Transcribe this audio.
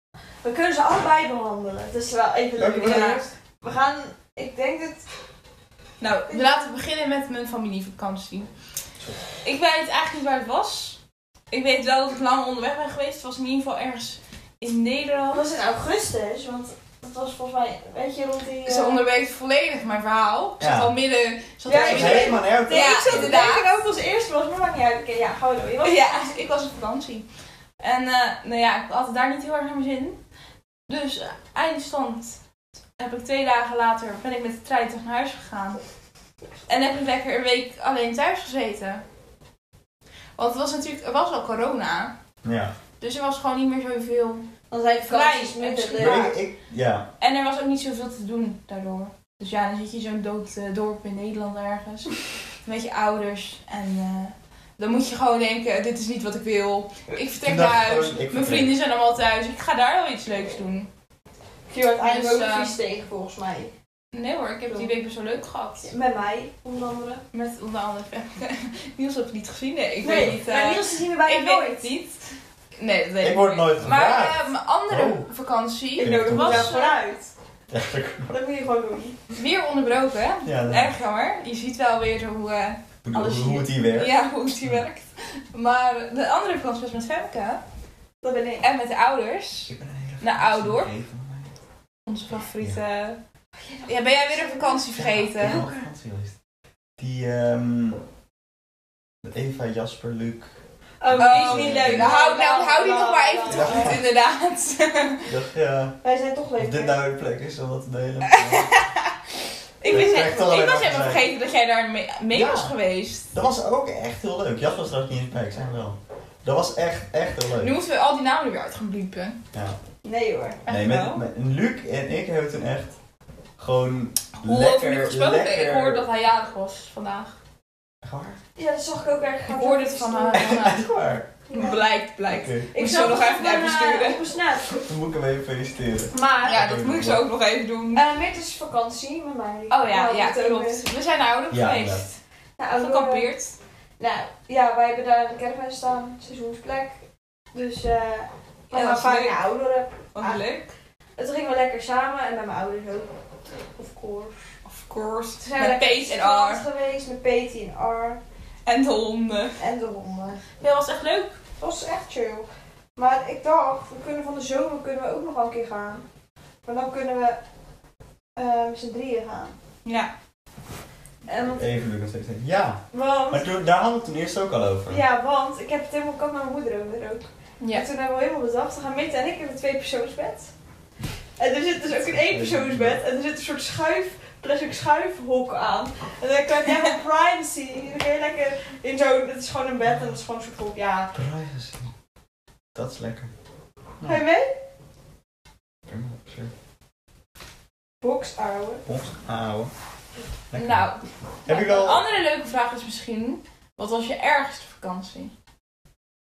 We kunnen ze allebei behandelen. Het is wel even leuk. Welke wil je Ja. eerst? We gaan, ik denk dat... Nou, laten we beginnen met mijn familievakantie. Ik weet eigenlijk niet waar het was. Ik weet wel dat ik lang onderweg ben geweest. Het was in ieder geval ergens in Dat Nederland. was in augustus, want dat was volgens mij, weet je, rond die... eh, Ze onderweek volledig mijn verhaal. Ik zat Ja. al midden... Zat Ja, al Dat ik was midden- weet- helemaal nergens. Nee, ik zat te inderdaad. denken dat het als eerste was, maar maakt niet uit. Oké, ja, gaan we door. Je was... Oh Ja, ik was op vakantie. En eh, nou ja, ik had het daar niet heel erg naar mijn zin. Dus eh, eindstand heb ik twee dagen later ben ik met de trein terug naar huis gegaan. En heb ik lekker een week alleen thuis gezeten. Want het was natuurlijk, er was al corona. Ja. Dus er was gewoon niet meer zoveel. Dan zijn vakanties Klein, minder misschien. leuk. Maar ik, ik, ja. En er was ook niet zoveel te doen daardoor. Dus ja, dan zit je in zo'n dood eh, dorp in Nederland ergens. Met je ouders. En eh, dan moet je gewoon denken, dit is niet wat ik wil. Ik vertrek Toen dacht naar Eh, ik huis. gewoon, ik Mijn vertrek. vrienden zijn allemaal thuis. Ik ga daar wel iets leuks doen. Ik viel uiteindelijk Dus, ook eh, vies tegen, volgens mij. Nee hoor, ik heb die week best wel leuk gehad. Met mij, onder andere. Met onder andere Femke. Niels heb ik niet gezien. Nee, ik nee, weet niet. eh, maar Niels is niet meer bij ik me weet nooit. het niet. Nee, dat weet Ik ik word niet. nooit Maar gevraagd. eh, mijn andere Oh. vakantie Ik Ik nodig was me daar eh, vooruit. Ja, ik- Dat moet je gewoon doen. weer onderbroken. hè? ja, dat- Erg jammer. Je ziet wel weer hoe... eh, hoe, alles hoe hier. het hier werkt. Ja, hoe het hier werkt. Maar de andere kans was met Femke Dat ben ik. en met de ouders. Ik ben een hele Naar Ouddorp. vakantie gegeven. Onze favoriete Ja, ben jij weer een vakantie vergeten? Ja, wat vakantiegeweest. Die, ehm Eva, Jasper, Luc. Oh, die is niet leuk. Hou, nou, hou die nog maar even Ja. te goed, inderdaad. Dacht, ja, Wij zijn toch of leuk. dit hè? nou een plek is om wat te delen. ik, wist, Ja, ik echt- zal er ik was even even zijn. vergeten dat jij daar mee, mee Ja. was geweest. dat was ook echt heel leuk. Jasper was trouwens niet eens bij, ik zei hem wel. Dat was echt, echt heel Nu leuk. moeten we al die namen er weer uit gaan bliepen. Ja. Nee hoor. Echt Nee, wel? met, met Luc en ik hebben toen echt gewoon Hoe over lekker, nu gesproken? lekker... Ik hoorde dat hij jarig was vandaag. Echt waar? Ja, dat zag ik ook erg. Ik hoorde het van haar. Echt waar? Blijkt, blijkt. Oké, Moet je zo nog even naar besturen. eh, Op een snaap. dan moet ik hem even feliciteren. Maar, Ja, dat moet ik zo ook nog even doen. eh Mirt is vakantie met mij. Oh ja, Nou, ja, dat ook weer. klopt. We zijn naar Oude Ja, geweest. Nou, eh, Gekampeerd. Nou, ja, wij hebben daar een caravan staan, seizoensplek. Dus, eh... Ja, en mijn was vader leuk. en ouderen. Was leuk. Het ging wel lekker samen en met mijn ouders ook. Of course. Of course. Toen Toen zijn zijn we met lekker Pees en strand R. geweest, met Pete en R. En de honden. En de honden. Ja, was echt leuk. Het was echt chill. Maar ik dacht, we kunnen van de zomer kunnen we ook nog wel een keer gaan. Maar dan kunnen we eh, met z'n drieën gaan. Ja. En, Even Luc nog steeds. Ja, want, maar toen, daar hadden we het toen eerst ook al over. ja, want ik heb het helemaal kant naar mijn moeder over ook. Ja. En toen hebben we helemaal bedacht, we gaan Mitte en ik in een tweepersoonsbed. En er zit dus ook een eenpersoonsbed en er zit een soort schuif, plastic schuifhok aan. En dan kan je helemaal privacy. Dan kun je lekker in zo'n, het is gewoon een bed en dat is gewoon een soort hok, ja. Privacy. Dat is lekker. Ga je mee? Helemaal op zich. Box, ouwe. Ons houden. Lekker. Nou, Heb ik een al... andere leuke vraag is misschien... Wat was je ergste vakantie?